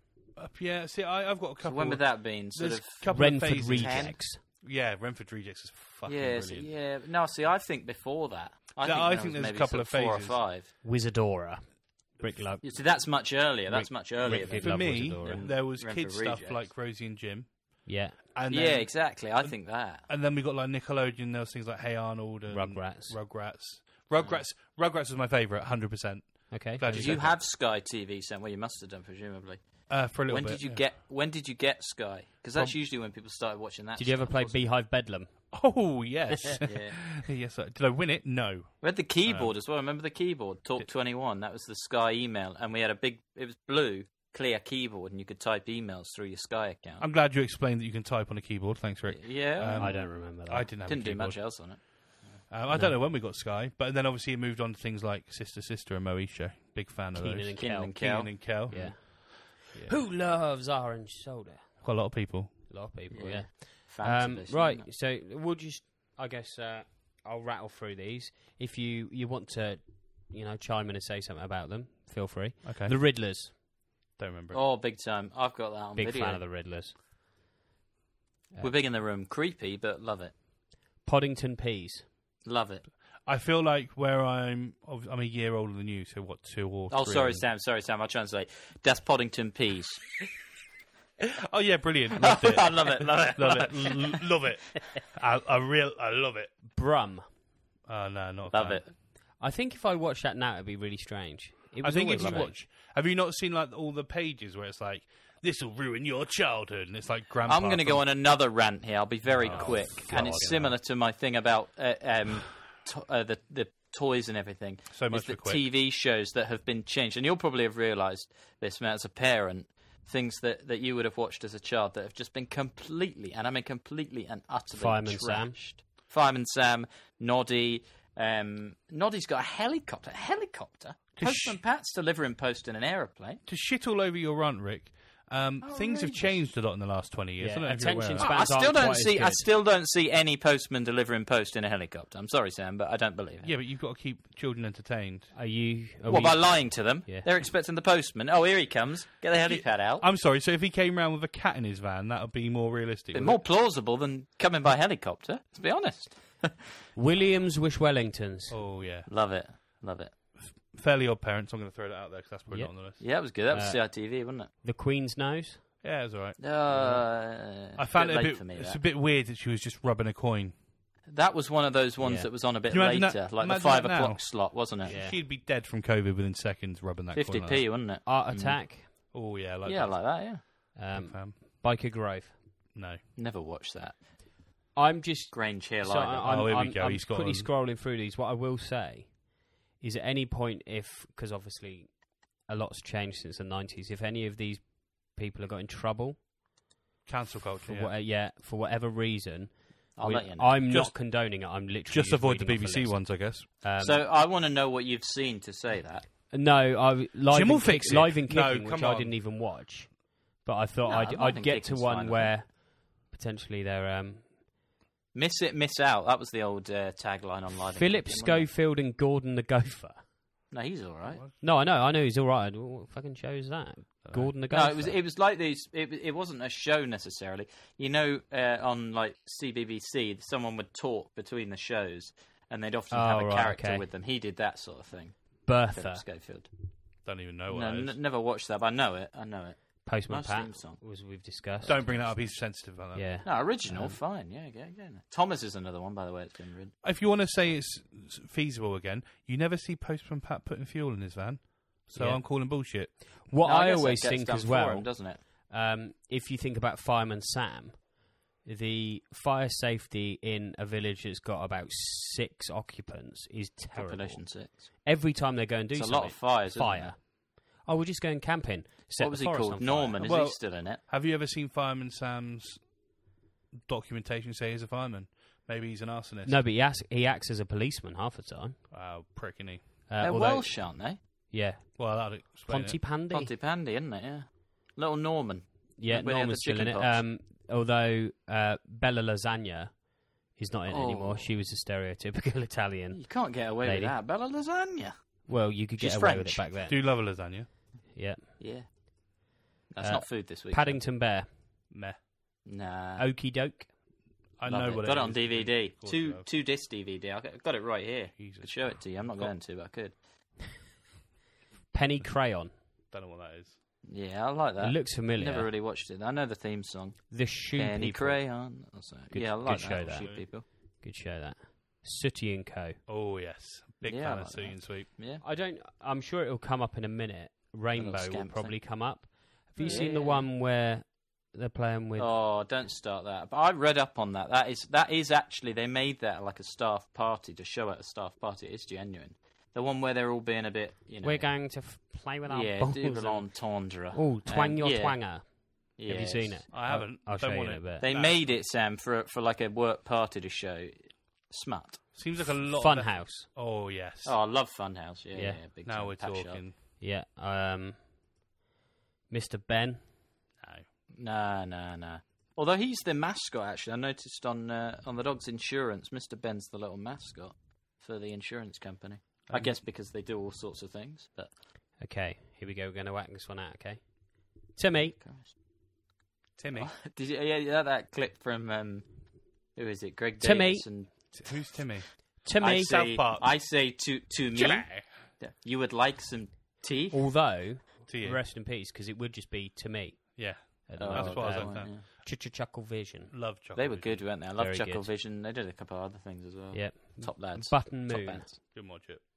Uh, yeah, see, I, I've got a So couple. when would that been? Sort There's of. a couple of Renford phases. Rejects. Yeah, Renford Rejects is fucking Yeah, so- brilliant. yeah. No, see, I think before that. Yeah, I think, I when think was there's a maybe couple sort of four or phases. five. Wizardora. Brick Love. You see, that's much earlier. That's Rick- much earlier. Rick than- Love For me, Isadora. there was Renford kid stuff Rejects. like Rosie and Jim, Yeah. and yeah, then, exactly. I think that. and then we got like Nickelodeon. There was things like Hey Arnold and Rugrats. Rugrats. Rugrats. Rugrats was my favourite, hundred percent. Okay. Glad Did said you that. have Sky TV, Sam? Well, you must have done, presumably. uh, for a little When bit? did you yeah. get? When did you get Sky? Because that's usually when people started watching that. Did you ever stuff, play wasn't it? Beehive Bedlam? Oh yes, Yeah. yes. I, did I win it? No. We had the Uh, keyboard as well. Remember the keyboard? Talk twenty one. That was the Sky email, and we had a big. It was blue, clear keyboard, and you could type emails through your Sky account. I'm glad you explained that you can type on a keyboard. Thanks, Rick. yeah, Um, I don't remember that. I didn't have didn't a do keyboard. much else on it. Um, I don't know when we got Sky, but then obviously it moved on to things like Sister Sister and Moesha. Big fan of Keenan those. and Keenan Kel. and Kel. Keenan and Kel. Yeah. Who loves orange soda? Quite a lot of people. A lot of people, Yeah. yeah. Fancy Um, this, right, isn't it? so we'll just, I guess, uh, I'll rattle through these. If you, you want to, you know, chime in and say something about them, feel free. Okay. The Riddlers. Don't remember. it. Oh, big time! I've got that on Big video. fan of the Riddlers. We're big in the room. Creepy, but love it. Poddington Peas. Love it. I feel like where I'm, ob- I'm a year older than you. So what, two or? Oh, three sorry, older? Sam. Sorry, Sam. I'll translate. That's Poddington Peas. Oh yeah, brilliant. I Loved it. love it. Love it. love it. L- love it. I, I real. I love it. Brum. Oh no, not a Love fan. it. I think if I watched that now, it'd be really strange. It I was think if always you strange. watch, have you not seen like all the pages where it's like this will ruin your childhood, and it's like grandpa. I'm going to from- Oh, go on another rant here. I'll be very quick, and God. it's similar to my thing about uh, um, to- uh, the the toys and everything. So much is for that quick. TV shows that have been changed, and you'll probably have realised this Matt, as a parent. Things that, that you would have watched as a child that have just been completely, and I mean completely and utterly Fireman Sam. trashed. Fireman Sam, Noddy. Um, Noddy's got a helicopter. A helicopter? Postman Pat's delivering post in an aeroplane. to shit all over your runt, Rick. Um, things have changed a lot in the last twenty years. Yeah, I don't know if you're attention aware of span- that. Oh, Ah, fans I still aren't don't quite as see. I good. still don't see any postman delivering post in a helicopter. I'm sorry, Sam, but I don't believe it. Yeah, but you've got to keep children entertained. Are you. Are What we- by lying to them? Yeah. They're expecting the postman. Oh, here he comes. Get the helipad out. I'm sorry. So if he came round with a cat in his van, that would be more realistic. Bit wouldn't more plausible than coming by helicopter. Let's be honest. Williams Wish Wellingtons. it? Oh yeah, Love it. Love it. fairly odd parents. I'm going to throw that out there because that's probably Yeah. not on the list. Yeah, that was good. That was Uh, CITV, wasn't it? The Queen's Nose. Yeah, it was all right. Uh, I found bit it a late bit. for me. it's That. a bit weird that she was just rubbing a coin. that was one of those ones Yeah. that was on a bit Can you later, imagine that- like the imagine five that now? o'clock slot, wasn't it? Yeah. She'd be dead from COVID within seconds rubbing that. coin Fifty like p, that. wasn't it? Art Mm. Attack. Oh yeah, I like yeah, that. like that. Yeah. Um, Fam. Biker Grove. No. Never watched that. I'm just Grange Hill. so either. I- I'm, Oh, here we I'm- go, I'm he's got quickly them. scrolling through these. What I will say is, at any point, if because obviously a lot's changed since the '90s, if any of these people have got in trouble Cancel for culture. yeah. what, yeah, for whatever reason, I'll we- let you know. I'm Just- not condoning it. I'm literally Just avoid the reading off a BBC list. ones, I guess. Um, so I want to know what you've seen to say that. no, I w- live Jim in will Kick- fix it. live in No, kicking, which come I on. didn't even watch, but I thought No, I'd, Live in I'd get to Kicking's fine, I one think. where potentially they're um, Miss it, miss out. That was the old uh, tagline on live. in Philip Cooking, wasn't it? Schofield and Gordon the Gopher. No, he's all right. No, I know, I know he's all right. What fucking show is that? Gordon the Gopher. No, it was it was like these. It, it wasn't a show necessarily. You know, uh, on like CBBC, someone would talk between the shows, and they'd often Oh, have a right, character okay. with them. He did that sort of thing. Philip Bertha, Schofield. Don't even know what No, that is. n- never watched that, but I know it. I know it. Postman nice Pat, theme song. as we've discussed. Don't bring that up. He's sensitive about that. Yeah. No, original, fine. Yeah, yeah, yeah. Thomas is another one, by the way. It's been read. If you want to say it's it's feasible again, you never see Postman Pat putting fuel in his van. So Yeah. I'm calling bullshit. What No, I, guess that always gets think done as for well, him, doesn't it? um, if you think about Fireman Sam, the fire safety in a village that's got about six occupants is terrible. Population six. Every time they go and do It's a something, lot of fires, isn't fire. there? Oh, we're just going camping. Set what was the he forest called? on fire. Norman. Is Well- he still in it? Have you ever seen Fireman Sam's documentation say he's a fireman? Maybe he's an arsonist. No, but he acts, he acts as a policeman half the time. Wow, prick, isn't he? Uh, They're although- Welsh, aren't they? Yeah, Well, that'd explain it. Pontypandy. Pontypandy, isn't it? Yeah. Little Norman. yeah, where they had the Norman's still in it. chicken pox. Um, although uh, Bella Lasagna is not in it Oh. anymore. She was a stereotypical Italian. You can't get away Lady. with that. Bella Lasagna. Well, you could get She's away with French. it back then. Do you love a lasagna? Yeah. Yeah. That's Uh, not food this week. Paddington Bear. Meh. Nah. Okie doke. I Love know it. what got it it on is. DVD. Of course you Two have. two disc DVD. I got- got it right here. Jesus could show it to you. I'm not Got- going to, but I could. Penny Crayon. Don't know what that is. Yeah, I like that. It looks familiar. Never really watched it. I know the theme song. The Shoe Penny People. Crayon. Also, Good- yeah, I like good that. show, that. Shoot people. Good show that. Sooty and Co. Oh yes, big Yeah, I fan like of Suit that. and Sweep. Yeah. I don't. I'm sure it'll come up in a minute. Rainbow will scamp probably come up. Have you Yeah. seen the one where they're playing with? Oh, don't start that. But I read up on that. That is that is actually they made that like a staff party to show at a staff party. It's genuine. The one where they're all being a bit, you know, We're going to f- play with our yeah, balls. double entendre. Oh, twang Um, your yeah, twanger. Have you yes. seen it? I haven't. I'll, I'll Don't show want you in a it. bit. They No. made it, Sam, for for like a work party to show. Smart. Seems like a lot. of effort. Funhouse. Oh yes. Oh, I love Funhouse. Yeah, yeah. Yeah. yeah, big now time. we're Pat Sharp. talking. Yeah. Um, Mr. Ben. No. No, no, no. Although he's the mascot, actually, I noticed on uh, on the dog's insurance, Mister Ben's the little mascot for the insurance company. Um, I guess because they do all sorts of things. But Okay, here we go. We're going to whack this one out. Okay. Timmy. Christ. Timmy. did you, yeah, yeah, that clip from um, who is it? Greg Timmy. Davis and T- Who's Timmy? I Timmy. say, South Park. I say to to me, you would like some tea. Although, To you. rest in peace, because it would just be to me. Yeah. At the Oh, moment. That's what I was that like one, that. yeah. Ch- ch- chuckle vision. Love chocolate. They were good, weren't they? I love Very Chuckle good. Vision. They did a couple of other things as well. Yep. Top lads. Button Mm, Top Moon. bands. Didn't watch it.